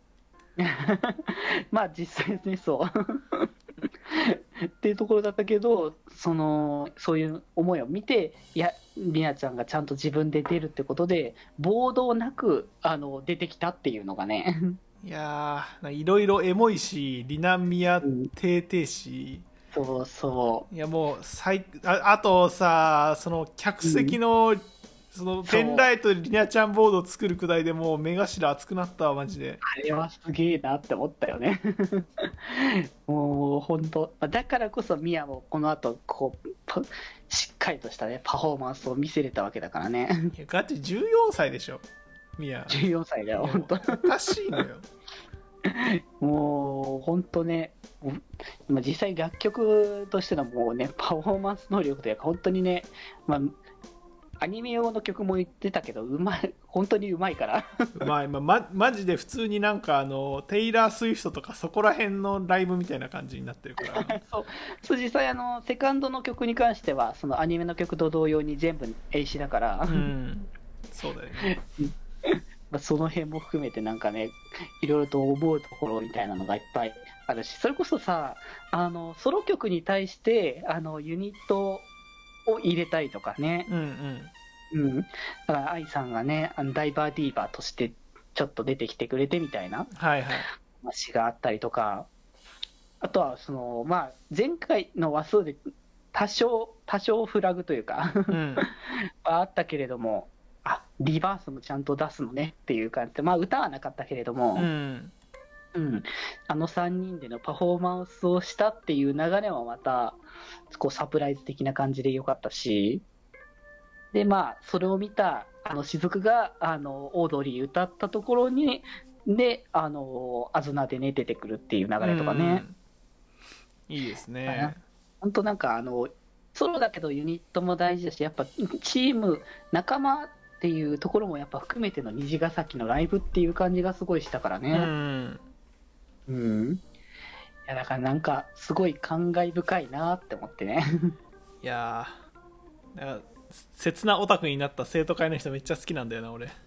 まあ実際ね、そう。っていうところだったけど、そのそういう思いを見て、いや、りなちゃんがちゃんと自分で出るってことで、暴動なくあの出てきたっていうのがね、いやーいろいろエモいしりなみやてーてーしそうそいやもう最ああとさその客席の、そのペンライトでりなちゃんボードを作るくらいでもう目頭熱くなったわマジでう、あれはすげえなって思ったよね。 もう本当、だからこそ、ミヤもこの後こうパしっかりとした、ね、パフォーマンスを見せれたわけだからね、 いやガチ14歳でしょみや14歳だいやよ、もう本当。おかしいのよもう本当ね、もうまあ実際楽曲としてのもうね、パフォーマンス能力というか、本当にね、まあ、アニメ用の曲も言ってたけど、うまい、本当にうまいから。 まあ今まマジで普通になんかあのテイラー・スウィフトとかそこら辺のライブみたいな感じになってるからそうそう実際あの、セカンドの曲に関しては、そのアニメの曲と同様に全部英詞だから、まうんそうだよねあその辺も含めてなんかね、いろいろと思うところみたいなのがいっぱいあるし、それこそさ、あのソロ曲に対してあのユニットを入れたりとかね、うんうんうん、だから愛さんがね、あのダイバーディーバーとしてちょっと出てきてくれてみたいなはいはい話があったりとか、あとはその、まあ、前回の話数で多少、多少フラグというか、 うんはあったけれども、あリバースもちゃんと出すのねっていう感じで、まあ、歌はなかったけれども、うんうん、あの3人でのパフォーマンスをしたっていう流れもまたこうサプライズ的な感じで良かったしでまあそれを見たあの雫があのオードリー歌ったところにであのアズナでね出てくるっていう 流れとかね、うんいいですかねな本当なんかあのソロだけどユニットも大事だしやっぱチーム仲間っていうところもやっぱ含めての虹ヶ崎のライブっていう感じがすごいしたからね。うんうん。いや、だからなんか、すごい感慨深いなって思ってね。 いやーなんか切なオタクになった生徒会の人めっちゃ好きなんだよな俺